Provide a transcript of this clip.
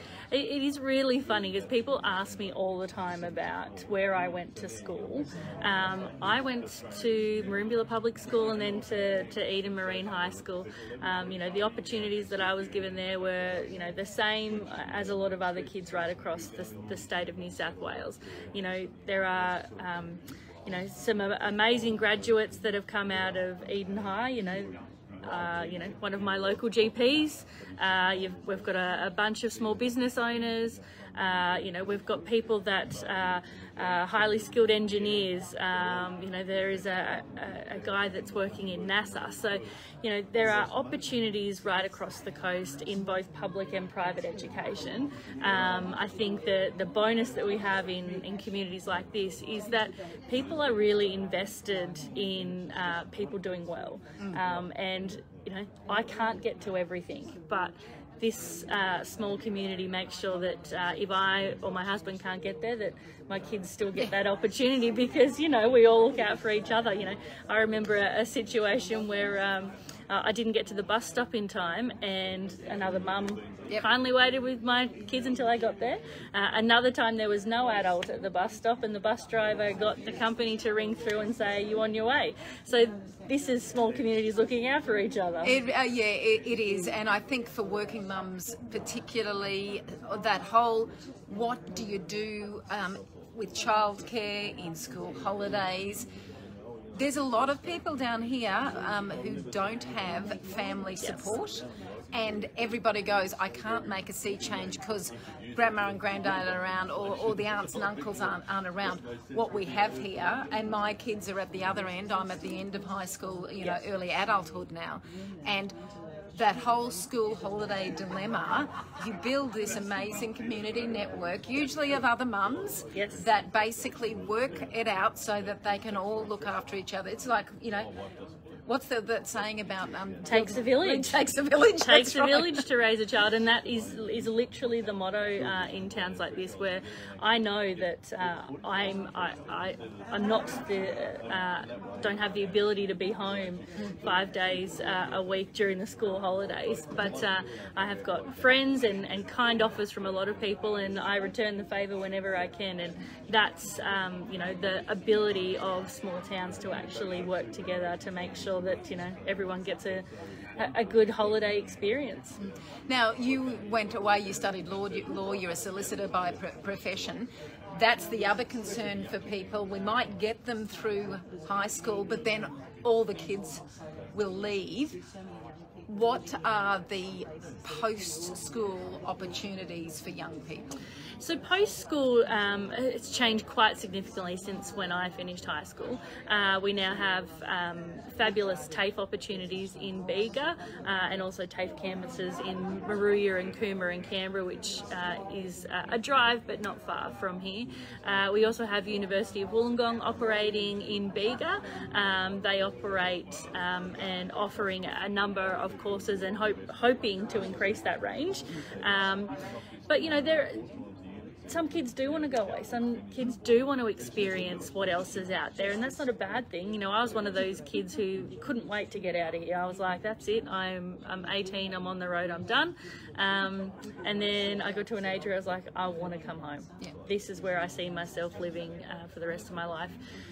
It, it is really funny because people ask me all the time about where I went to school. Um, I went to Merimbula Public School and then to, to Eden Marine High School. Um, you know, the opportunities that I was given there were, you know, the same as a lot of other kids right across the, the state of New South Wales. You know, there are. Um, you know, some amazing graduates that have come out of Eden High. You know, uh, you know, one of my local GPs. Uh, we've got a, a bunch of small business owners. Uh, you know, we've got people that are uh, highly skilled engineers. Um, you know, there is a, a, a, guy that's working in NASA. So, you know, there are opportunities right across the coast in both public and private education. Um, I think the, the bonus that we have in, in communities like this is that people are really invested in uh, people doing well. Um, and, you know, I can't get to everything, but this uh, small community makes sure that uh, if I or my husband can't get there, that my kids still get that opportunity because you know we all look out for each other. You know, I remember a, a situation where. Um, uh, I didn't get to the bus stop in time, and another mum yep. kindly waited with my kids until I got there. Uh, another time there was no adult at the bus stop, and the bus driver got the company to ring through and say, "You on your way?" So this is small communities looking out for each other. It, uh, yeah, it, it is, and I think for working mums particularly, that whole what do you do um, with childcare in school holidays there's a lot of people down here um, who don't have family support. And everybody goes, I can't make a sea change because grandma and granddad are around, or, or the aunts and uncles aren't, aren't around. What we have here, and my kids are at the other end. I'm at the end of high school, you know, early adulthood now, and that whole school holiday dilemma, you build this amazing community network, usually of other mums, yes. that basically work it out so that they can all look after each other. It's like, you know, what's the, that saying about um, takes a village. Takes a village takes a right. village to raise a child and that is is literally the motto uh, in towns like this where I know that uh, I'm I, I I'm not the uh, don't have the ability to be home five days uh, a week during the school holidays. But uh, I have got friends and, and kind offers from a lot of people and I return the favour whenever I can. And that's um, you know the ability of small towns to actually work together to make sure sure that you know everyone gets a a good holiday experience. Now, you went away, you studied law, law you're a solicitor by profession. That's the other concern for people. We might get them through high school, but then all the kids will leave. What are the post school opportunities for young people? So post school, um, it's changed quite significantly since when I finished high school. Uh, we now have um, fabulous TAFE opportunities in Bega uh, and also TAFE campuses in Moruya and Cooma and Canberra, which uh, is a drive but not far from here. Uh, we also have University of Wollongong operating in Bega. Um, they operate um, and offering a number of courses and hope, hoping to increase that range. Um, but you know, there some kids do want to go away. Some kids do want to experience what else is out there, and that's not a bad thing. You know, I was one of those kids who couldn't wait to get out of here. I was like, that's it. I'm I'm 18. I'm on the road. I'm done. Um, and then I got to an age where I was like, I want to come home. Yeah. This is where I see myself living uh, for the rest of my life